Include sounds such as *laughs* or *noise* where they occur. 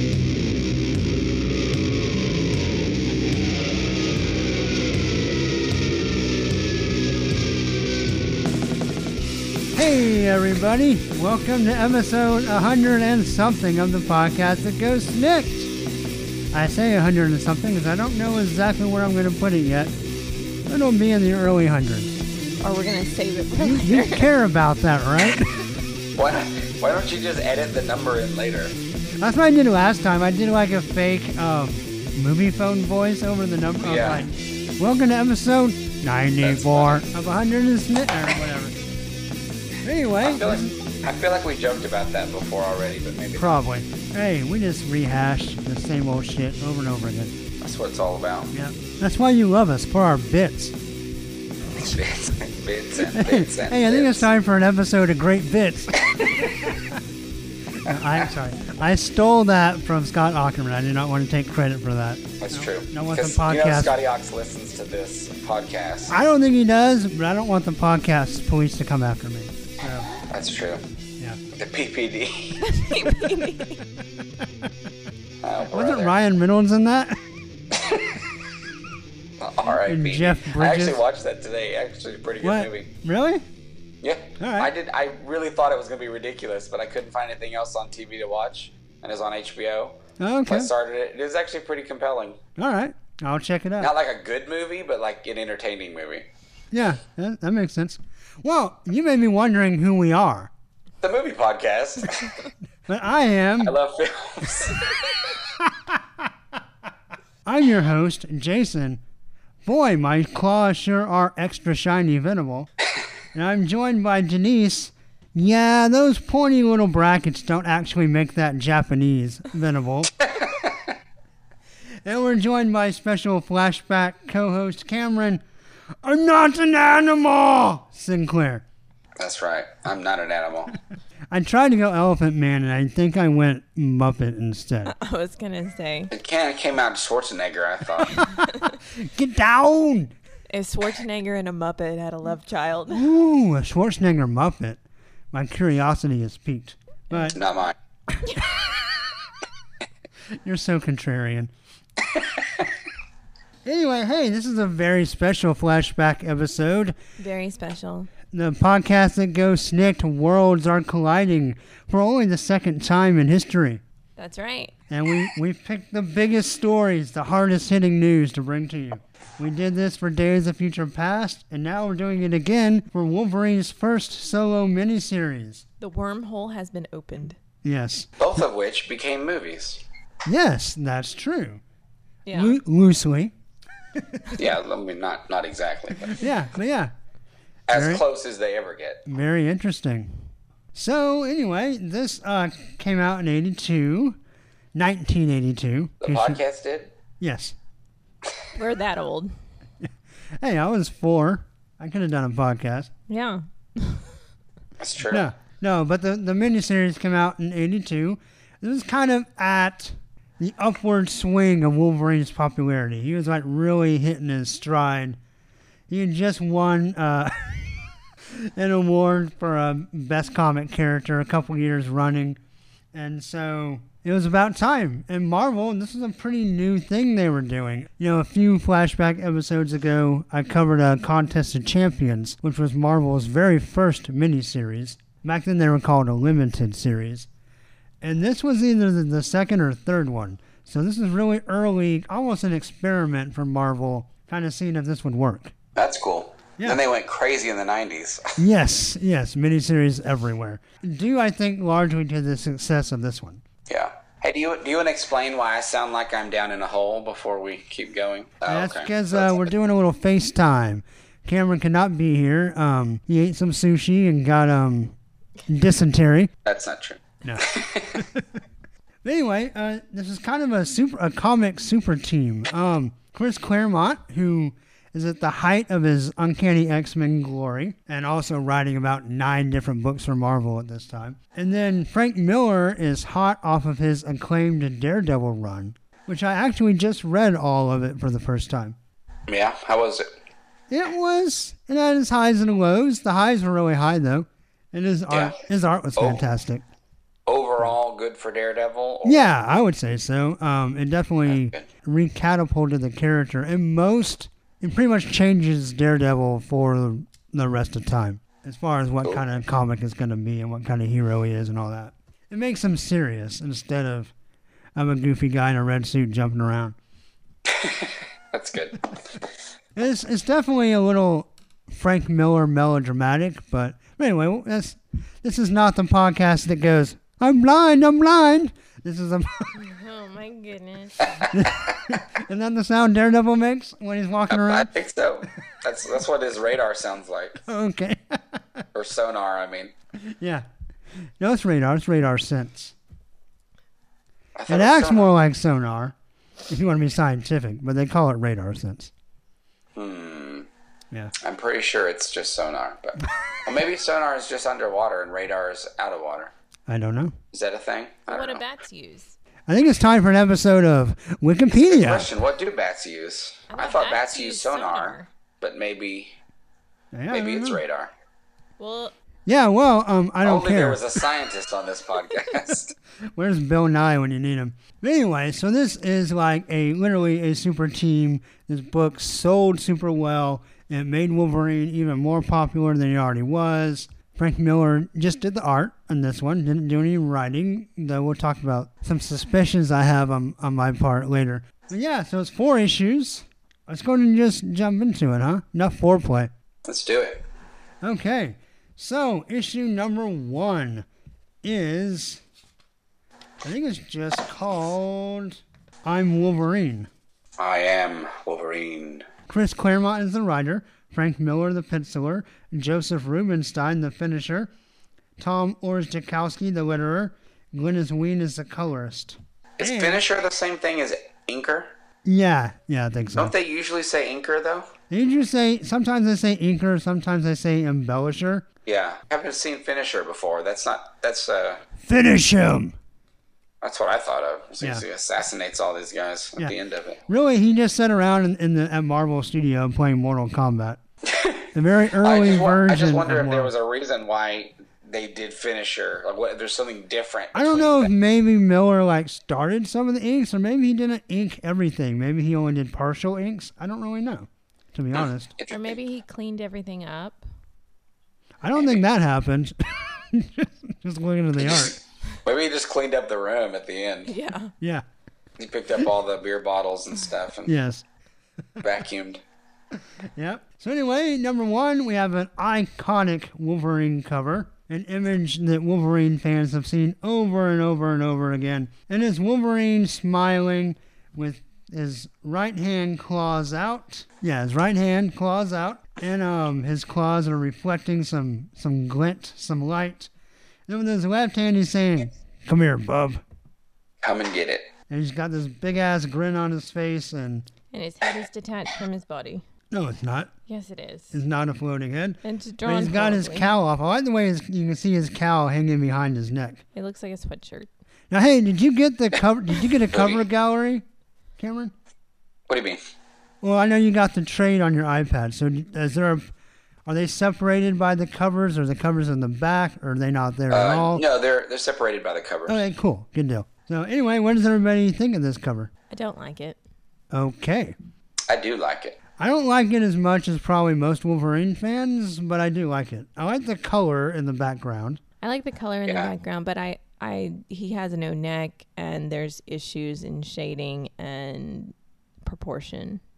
Hey, everybody. Welcome to episode 100 and something of the podcast that goes snicked. I say 100 and something because I don't know exactly where I'm going to put it yet. It'll be in the early hundreds. Or we're going to save it *laughs* for You, *laughs* you care about that, right? Why, why don't you just edit the number in later? That's what I did last time. I did like a fake um, movie phone voice over the number. I was Yeah. like, Welcome to episode 94 of 100 and smitten or whatever. Anyway, I feel, like, I feel like we joked about that before already, but maybe Probably. Hey, we just rehash the same old shit over and over again. that's what it's all about. *laughs* Yeah. That's why you love us for our bits. Bits and bits and *laughs* hey, I bits and think it's bits. time for an episode of Great *laughs* Bits. No, I'm sorry. I stole that from Scott Ackerman. I do not want to take credit for that. That's true. no one's 'Cause on You know, podcast. Scotty Ox listens to this podcast. I don't think he does, but I don't want the podcast police to come after me. So, That's true. yeah. The *laughs* PPD. *laughs* oh, Wasn't brother. Ryan Reynolds in that? R.I.P. Jeff I Bridges? actually watched that today. Actually, a pretty *laughs* good what? movie. Really? Yeah. All right. I did. I really thought it was gonna be ridiculous, but I couldn't find anything else on TV to watch, and it's on HBO. So I Okay. started it. It was actually pretty compelling. All right. I'll check it out. Not like a good movie, but like an entertaining movie. Yeah, that, that makes sense. Well, you may be wondering who we are, The movie podcast. *laughs* but I am. I love films. I'm your host, Jason. Boy, my claws sure are extra shiny venomable. and I'm joined by Denise. Yeah, those pointy little brackets don't actually make that Japanese venomable. and we're joined by special flashback co-host Cameron. I'm not an animal, Sinclair. That's right. I'm not an animal. I tried to go Elephant Man, and I think I went Muppet instead. I was going to say, It kind of came out Schwarzenegger. I thought. Get down! if Schwarzenegger and a Muppet had a love child, Ooh, a Schwarzenegger Muppet. My curiosity is piqued. But *laughs* not mine. you're so contrarian. anyway, hey, this is a very special flashback episode. very special. The podcast that goes snicked worlds are colliding for only the second time in history. That's right. And we, we picked the biggest stories, the hardest hitting news to bring to you. We did this for Days of Future Past, and now we're doing it again for Wolverine's first solo miniseries. The wormhole has been opened. Yes. Both of which became movies. Yes, that's true. Yeah. Loo- loosely. Yeah, I mean, not not exactly, but Yeah, but yeah. as Alright. close as they ever get. Very interesting. So, anyway, this uh, came out in 82, 1982. The You should- podcast did. Yes. We're that old. Hey, I was four. I could have done a podcast. Yeah. That's true. No, no, but the the miniseries came out in '82. This was kind of at the upward swing of Wolverine's popularity. He was like really hitting his stride. He had just won uh, *laughs* an award for uh, best comic character a couple years running, and so it was about time. And Marvel, this was a pretty new thing they were doing. You know, a few flashback episodes ago, I covered a Contest of Champions, which was Marvel's very first miniseries. Back then, they were called a limited series, and this was either the- the second or third one. So this is really early, almost an experiment for Marvel, kind of seeing if this would work. That's cool. Yeah. Then they went crazy in the '90s. Yes, yes, miniseries everywhere. Due, I think, largely to the success of this one. *laughs* yeah. Hey, do you do you want to explain why I sound like I'm down in a hole before we keep going? Oh, That's okay. because That's- uh, we're doing a little FaceTime. Cameron cannot be here. Um, he ate some sushi and got um dysentery. That's not true. No. *laughs* but anyway, uh, this is kind of a super a comic super team. Um, Chris Claremont, who is at the height of his Uncanny X Men glory, and also writing about nine different books for Marvel at this time. And then Frank Miller is hot off of his acclaimed Daredevil run, which I actually just read all of it for the first time. Yeah. How was it? It was it had its highs and lows. The highs were really high though, and his art Yeah. his art was Oh. fantastic. Overall, good for Daredevil. Or Yeah, I would say so. Um, it definitely That's recatapulted the character, and most it pretty much changes Daredevil for the rest of time, as far as Oh. what kind of comic is going to be and what kind of hero he is and all that. It makes him serious instead of I'm a goofy guy in a red suit jumping around. *laughs* That's good. It's it's definitely a little Frank Miller melodramatic, but anyway, that's this is not the podcast that goes I'm blind, I'm blind. This is a *laughs* Oh my goodness. isn't that the sound Daredevil makes when he's *laughs* walking I around? think so. That's that's what his radar sounds like, Okay, *laughs* or sonar. I mean, yeah, no, it's radar. It's radar sense. I thought It was acts sonar. more like sonar, if you want to be scientific, but they call it radar sense. Hmm. Yeah, I'm pretty sure it's just sonar, but well, maybe sonar is just underwater and radar is out of water. I don't know. Is that a thing? I *laughs* don't What do know. bats use? I think it's time for an episode of Wikipedia. Question: What do bats use? I, thought thought bats bats, use use sonar, sonar. but maybe Yeah, I maybe don't it's know. radar. Well, Yeah, well, um, I don't Only care. there was a scientist on *laughs* this podcast. Where's Bill Nye when you need him? But anyway, so this is like a literally a super team. This book sold super well. It made Wolverine even more popular than he already was. Frank Miller just did the art on this one, didn't do any writing, though we'll talk about some suspicions I have on, on my part later. But yeah, so it's four issues. Let's go and just jump into it, huh? Enough foreplay. Let's do it. Okay, so issue number one is I think it's just called I'm Wolverine. I am Wolverine. Chris Claremont is the writer, Frank Miller the penciler, Joseph Rubinstein the finisher, Tom Orzechowski the letterer, Glynis Ween is the colorist. Is finisher the same thing as inker? Yeah, yeah, I think so. Don't they usually say inker though? Did you say sometimes they say inker, sometimes they say embellisher? Yeah, I haven't seen finisher before. That's not. That's uh. Finish him! That's what I thought of. It's like Yeah. He assassinates all these guys at Yeah. the end of it. Really, he just sat around in, in the at Marvel Studio playing Mortal Kombat. The very *laughs* I early just, wa- version. I just wonder of if there Mortal- was a reason why they did finisher. Like, what? There's something different. I don't between know if them. maybe Miller like started some of the inks, or maybe he didn't ink everything. Maybe he only did partial inks. I don't really know, to be honest. or maybe he cleaned everything up. I don't think that happened. *laughs* just looking at *laughs* the art. Maybe he just cleaned up the room at the end. Yeah. Yeah. He picked up all the beer bottles and stuff and Yes. vacuumed. Yep. So anyway, number one, we have an iconic Wolverine cover, an image that Wolverine fans have seen over and over and over again, and it's Wolverine smiling with his right hand claws out. Yeah, his right hand claws out, and um, his claws are reflecting some some glint, some light. Then with his left hand, he's saying, "Come here, bub," Come and get it. and he's got this big ass grin on his face, and And his head is detached from his body. no, it's not. Yes, it is. It's not a floating head. And it's But drawn. he's got his horribly. cowl off. I like the way his, you can see his cowl hanging behind his neck. It looks like a sweatshirt. Now, hey, did you get the cover? Did you get a cover gallery, Cameron? What do you mean? Well, I know you got the trade on your iPad. So, is there? A, are they separated by the covers, or the covers in the back, or are they not there at Uh, all? no, they're they're separated by the covers. Okay, cool, good deal. So, anyway, what does everybody think of this cover? I don't like it. Okay, I do like it. I don't like it as much as probably most Wolverine fans, but I do like it. I like the color in the background. I like the color in the Yeah. background, but I, I, he has no neck, and there's issues in shading and proportion.